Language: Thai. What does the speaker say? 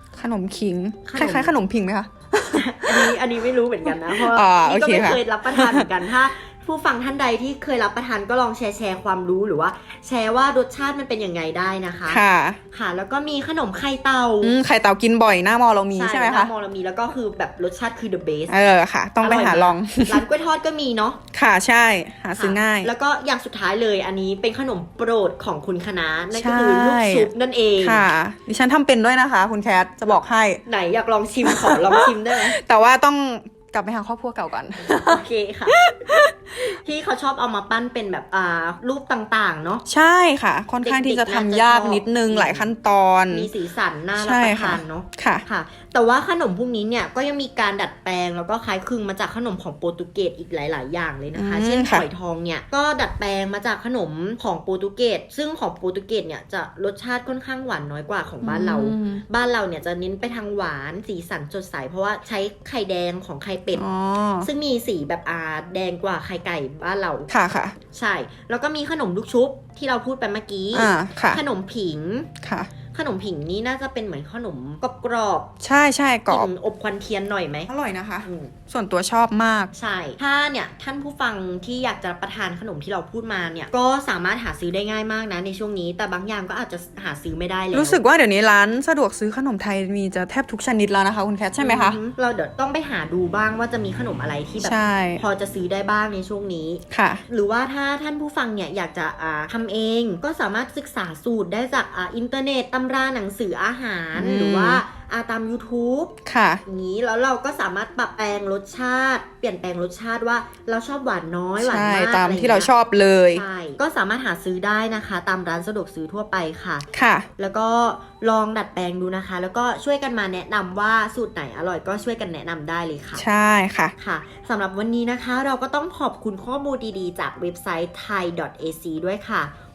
ขนมขิงขคนมล้ายๆขนมผิงไหมคะอันนี้อันนี้ไม่รู้เหมือนกันนะ เพราะว่าอ่านี่ก็โอเคไม่ค่ะเคยรับประทานเหมือนกันถ้า ผู้ฟังท่านใดที่เคยรับประทานก็ลองแชร์แชร์ความรู้หรือว่า แชร์ว่ารสชาติมันเป็นยังไงได้นะคะ ค่ะ ค่ะ แล้วก็มีขนมไข่เต่าอืมไข่เต่ากินบ่อยหน้ามอเรามีใช่ไหมหคะ น้ามอเรามีแล้วก็คือแบบรสชาติคือ the best เออค่ะ ต้องไปหาลอง ร้านกล้วยทอดก็มีเนาะค่ะใช่ หาซื้อง่าย แล้วก็อย่างสุดท้ายเลยอันนี้เป็นขนมโปรดของคุณคณะนั่นก็คือใช่ลูกชุบนั่นเองค่ะ ดิฉันทำเป็นด้วยนะคะ คุณแคทจะบอกให้ ไหนอยากลองชิมขอลองชิมได้ไหมแต่ว่าต้องกลับไปหาครอบครัวเก่าก่อน โอเคค่ะ ที่เขาชอบเอามาปั้นเป็นแบบอ่ารูปต่างๆ เนาะใช่ค่ะ ค่อนข้างที่จะทำยากนิดนึงเด็กๆน่าจะชอบหลายขั้นตอน มีสีสันน่ารับใช่ประค่ะทานเนาะค่ะ ค่ะ แต่ว่าขนมพวกนี้เนี่ยก็ยังมีการดัดแปลงแล้วก็คล้ายคลึงมาจากขนมของโปรตุเกสอีกหลาย ๆ อย่างเลยนะคะอืมเช่นฝค่ะอยทองเนี่ยก็ดัดแปลงมาจากขนมของโปรตุเกสซึ่งของโปรตุเกสเนี่ยจะรสชาติค่อนข้างหวานน้อยกว่าของบ้านเราอืมบ้านเราเนี่ยจะเน้นไปทางหวานสีสันสดใสเพราะว่าใช้ไข่แดงของไข่เป็ดอ๋อซึ่งมีสีแบบอาแดงกว่าไข่ไก่บ้านเราค่ะค่ะ ใช่ แล้วก็มีขนมลูกชุบที่เราพูดไปเมื่อกี้อ่าค่ะขนมผิงค่ะ ขนมผิงนี้น่าจะเป็นเหมือนขนมกรอบใช่ใช่ๆกรอบกลิ่นอบควันเทียนหน่อยไหมอร่อยนะคะ อืม ส่วนตัวชอบมาก ใช่ ถ้าเนี่ยท่านผู้ฟังที่อยากจะประทานขนมที่เราพูดมาเนี่ย ก็สามารถหาซื้อได้ง่ายมากนะในช่วงนี้ แต่บางอย่างก็อาจจะหาซื้อไม่ได้แล้วรู้สึกว่าเดี๋ยวนี้ร้านสะดวกซื้อขนมไทยมีจะแทบทุกชนิดแล้วนะคะคุณแคทใช่ไหมคะ อือเราเดี๋ยวต้องไปหาดูบ้างว่าจะมีขนมอะไรที่แบบ ใช่พอจะซื้อได้บ้างในช่วงนี้ ค่ะ หรือว่าถ้าท่านผู้ฟังเนี่ยอยากจะอ่าทำเองก็สามารถศึกษาสูตรได้จากอ่าอินเทอร์เน็ตตำราหนังสืออาหารอืมหรือว่าอ่าตาม YouTube ค่ะอย่างนี้แล้วเราก็สามารถปรับแปลงรสชาติ เปลี่ยนแปลงรสชาติว่าเราชอบหวานน้อยหวานใช่มากตามะไอย่งที่เรางี้ยชอบเลยใช่ก็สามารถหาซื้อได้นะคะ ตามร้านสะดวกซื้อทั่วไปค่ะค่ะ แล้วก็ลองดัดแปลงดูนะคะ แล้วก็ช่วยกันมาแนะนำว่าสูตรไหนอร่อยก็ช่วยกันแนะนำได้เลยค่ะ ใช่ค่ะค่ะสำหรับวันนี้นะคะเราก็ต้องขอบคุณข้อมูลดีๆ จากเว็บไซต์ thai.ac ด้วยค่ะ